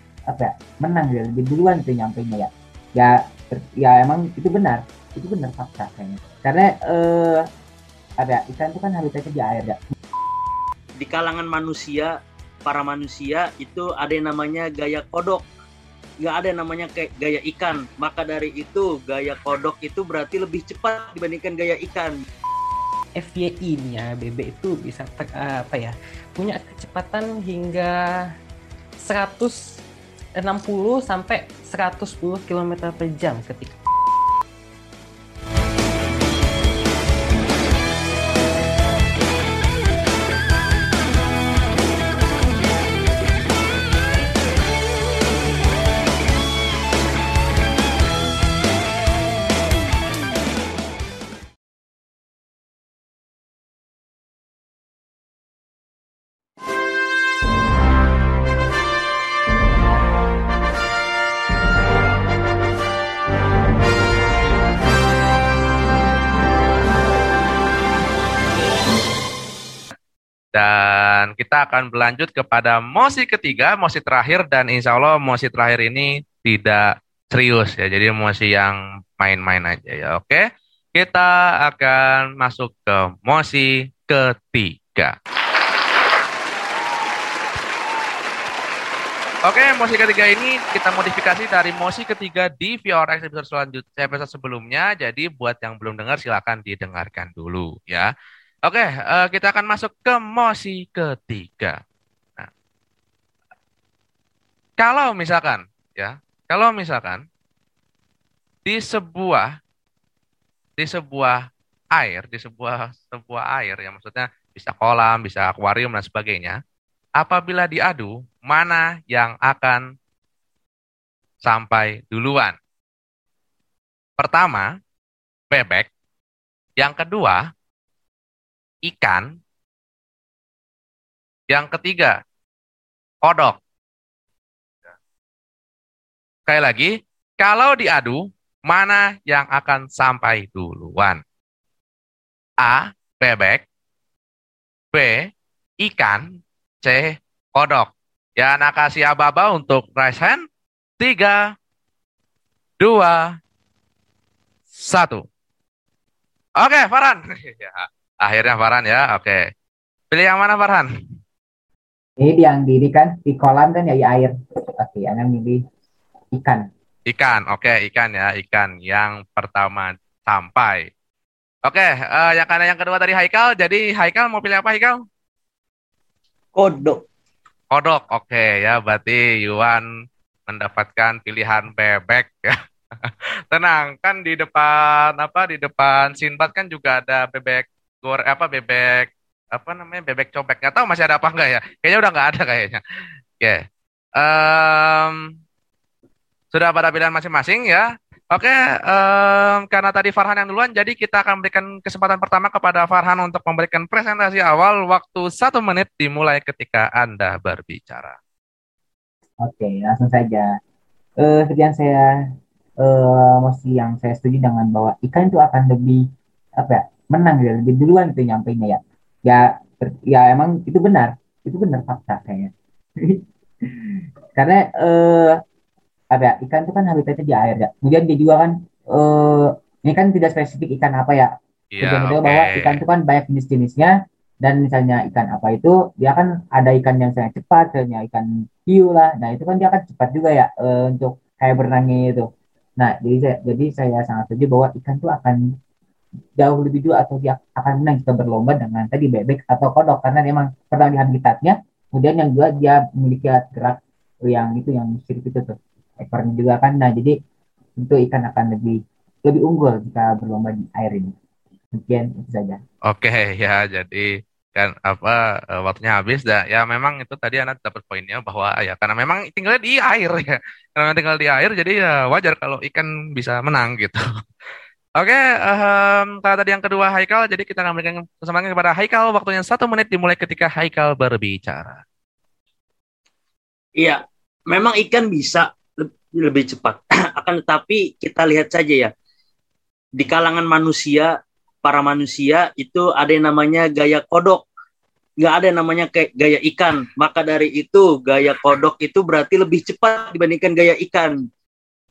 apa ya menang ya lebih duluan tuh nyampainya ya. Ya ya emang itu benar itu benar fakta kayaknya. Karena eh ada ikan itu kan habitatnya di air ya. Di kalangan manusia para manusia itu ada yang namanya gaya kodok. Nggak ada yang namanya kayak gaya ikan. Maka dari itu gaya kodok itu berarti lebih cepat dibandingkan gaya ikan FYI nih ya bebek itu bisa ter, apa ya punya kecepatan hingga 160 sampai 110 km per jam ketika Dan kita akan berlanjut kepada mosi ketiga, mosi terakhir, dan insya Allah mosi terakhir ini tidak serius ya. Jadi mosi yang main-main aja ya. Oke, kita akan masuk ke mosi ketiga. Oke, mosi ketiga ini kita modifikasi dari mosi ketiga di VRX episode selanjutnya, episode sebelumnya. Jadi buat yang belum dengar silakan didengarkan dulu ya. Oke, uh, kita akan masuk ke mosi ketiga. Nah, kalau misalkan, ya, kalau misalkan di sebuah di sebuah air, di sebuah sebuah air, ya maksudnya bisa kolam, bisa akuarium dan sebagainya, apabila diadu, mana yang akan sampai duluan? Pertama, bebek. Yang kedua, ikan. Yang ketiga, kodok. Sekali lagi, kalau diadu, mana yang akan sampai duluan? A. Bebek. B. Ikan. C. Kodok. Ya, nak kasih aba-aba untuk raise hand. Tiga, dua, satu. Oke, Farhan. Ya. Akhirnya Farhan ya, oke. Pilih yang mana Farhan? Ini yang di kan di kolam kan ya di air. Oke, yang milih ikan. Ikan, oke ikan ya, ikan yang pertama sampai. Oke, uh, yang karena yang kedua dari Haikal, jadi Haikal mau pilih apa Haikal? Kodok. Kodok, oke ya, berarti Yuan mendapatkan pilihan bebek ya. Tenang, kan di depan apa di depan Sinbad kan juga ada bebek gor apa bebek apa namanya bebek cobek nggak tahu masih ada apa enggak ya kayaknya udah nggak ada kayaknya oke okay. um, sudah pada pilihan masing-masing ya Oke, um, karena tadi Farhan yang duluan, jadi kita akan berikan kesempatan pertama kepada Farhan untuk memberikan presentasi awal waktu satu menit dimulai ketika Anda berbicara. Oke, langsung saja. Uh, sekian saya uh, masih yang saya setuju dengan bahwa ikan itu akan lebih apa ya menang ya lebih duluan itu nyampainya ya. Ya ya emang itu benar itu benar fakta kayaknya. Karena eh apa ya ikan itu kan habitatnya di air ya. Kemudian dia juga kan eh ini kan tidak spesifik ikan apa ya. Iya, okay. bahwa ikan itu kan banyak jenis-jenisnya dan misalnya ikan apa itu dia kan ada ikan yang sangat cepat misalnya ikan hiu lah. Nah itu kan dia akan cepat juga ya e, untuk kayak berenangnya itu. Nah jadi saya jadi saya sangat setuju bahwa ikan itu akan jauh lebih dulu atau dia akan menang jika berlomba dengan tadi bebek atau kodok. Karena memang pertama di habitatnya kemudian yang dua dia memiliki gerak yang itu yang mirip itu tuh ekornya juga kan. Nah jadi tentu ikan akan lebih lebih unggul jika berlomba di air ini. Sekian itu saja. Oke ya jadi kan apa eh, waktunya habis dah. Ya memang itu tadi anak dapat poinnya bahwa ya karena memang tinggal di air ya. Karena tinggal di air jadi ya wajar kalau ikan bisa menang gitu Oke, um, kalau tadi yang kedua Haikal, jadi kita akan memberikan kesempatan kepada Haikal waktunya satu menit dimulai ketika Haikal berbicara. Iya, memang ikan bisa lebih cepat. Akan tetapi kita lihat saja ya, di kalangan manusia, para manusia itu ada yang namanya gaya kodok. nggak ada namanya kayak gaya ikan. Maka dari itu gaya kodok itu berarti lebih cepat dibandingkan gaya ikan.